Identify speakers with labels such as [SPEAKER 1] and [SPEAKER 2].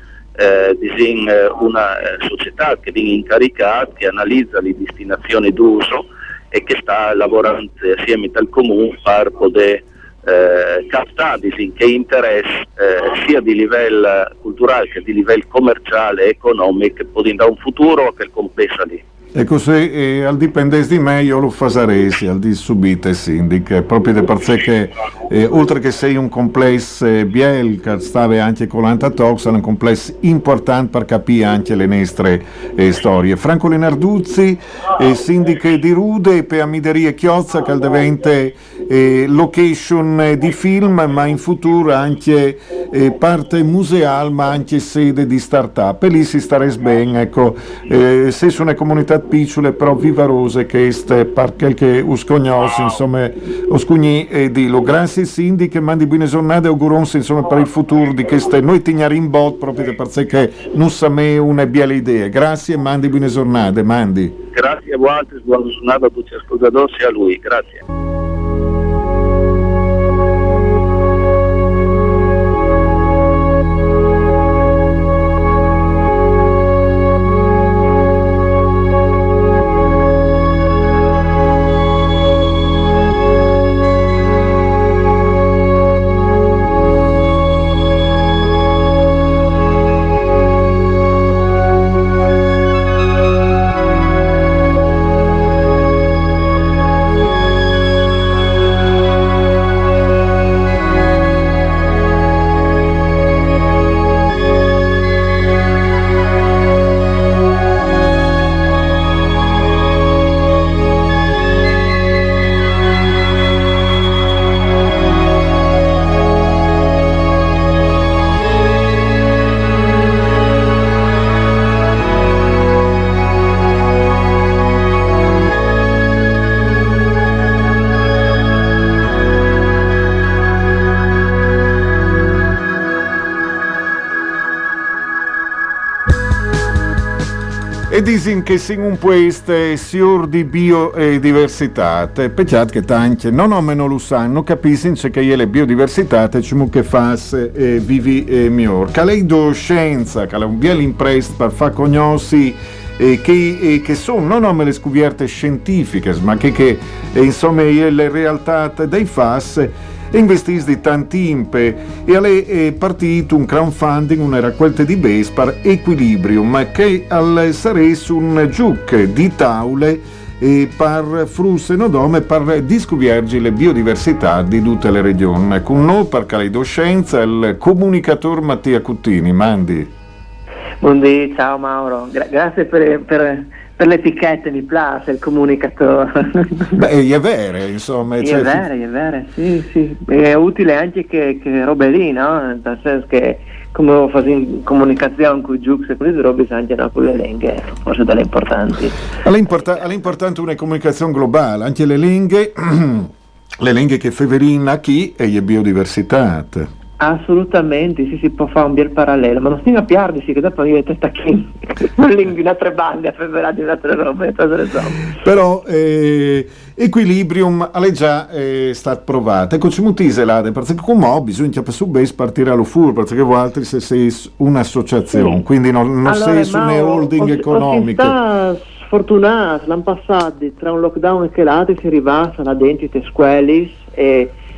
[SPEAKER 1] eh, una eh, società che viene incaricata, che analizza le destinazioni d'uso e che sta lavorando assieme al comune per poter eh, captare che interesse eh, sia di livello culturale che di livello commerciale e economico può dare un futuro a quel complesso lì.
[SPEAKER 2] E così eh, al dipendesse di me io lo farei, al di subite sindic, proprio perché eh, oltre che sei un complesso eh, che stava anche con l'antatox, è un complesso importante per capire anche le nostre eh, storie. Franco Lenarduzzi, eh, sindic di Rude, per Amideria Chiozza, che diventa eh, location di film, ma in futuro anche eh, parte museale, ma anche sede di start-up. E lì si starebbe bene, ecco, eh, se una comunità piccole però vivarose che este per che uscognos insomma oscugni e di lo grazie Cindy che mandi buone giornate augurons insomma per il futuro di queste noi tignare in bot proprio per che non sa me una bella idea. Grazie e mandi buone giornate mandi.
[SPEAKER 1] Grazie a voi buona giornata a tutti gli ascoltatori e a lui. Grazie
[SPEAKER 2] disin che sin un queste siur di biodiversità. Pecciat che tanti non o meno lo sanno, capiscono che le biodiversità ci che fa eh, vivi eh, miglior. Caleido scienza, che è un bel impresto per far conosci eh, che, eh, che, sono non come le scovierte scientifiche, ma che, che insomma le realtà dei FAS investiti di tanti impe e è partito un crowdfunding, una raccolta di base per Equilibrium che al sarebbe un giuc di taule e per Frus e Nodome per discoviergi le biodiversità di tutte le regioni. Con noi per Caleidoscienza il comunicatore Mattia Cuttini. Mandi.
[SPEAKER 3] Buondì, ciao Mauro, Gra- grazie per, per per le etichette mi piace il comunicatore.
[SPEAKER 2] Beh, è vero, insomma.
[SPEAKER 3] È cioè, vero, è vero, sì, sì. È utile anche che, che robe lì, no? Nel senso che come in comunicazione con i Jux e quelle robe anche no, con le lingue, forse delle importanti.
[SPEAKER 2] È, import- è importante una comunicazione globale, anche le lingue, le lingue che Feverina chi e le biodiversità.
[SPEAKER 3] Assolutamente, sì, si può fare un bel parallelo, ma non stiamo a piardi, sì, che dopo io testa qui, in altre bande, a febbraio in altre robe,
[SPEAKER 2] Però eh, Equilibrium è già eh, stato provato, ecco ci mutise là, perché come bisogna per su base partire all'UFUR, perché voi altri se sei un'associazione, sì. quindi non, non allora, sei su una holding ho, economica.
[SPEAKER 3] Ho sfortunato, l'anno passato, tra un lockdown e l'altro si arriva alla dentite squelis e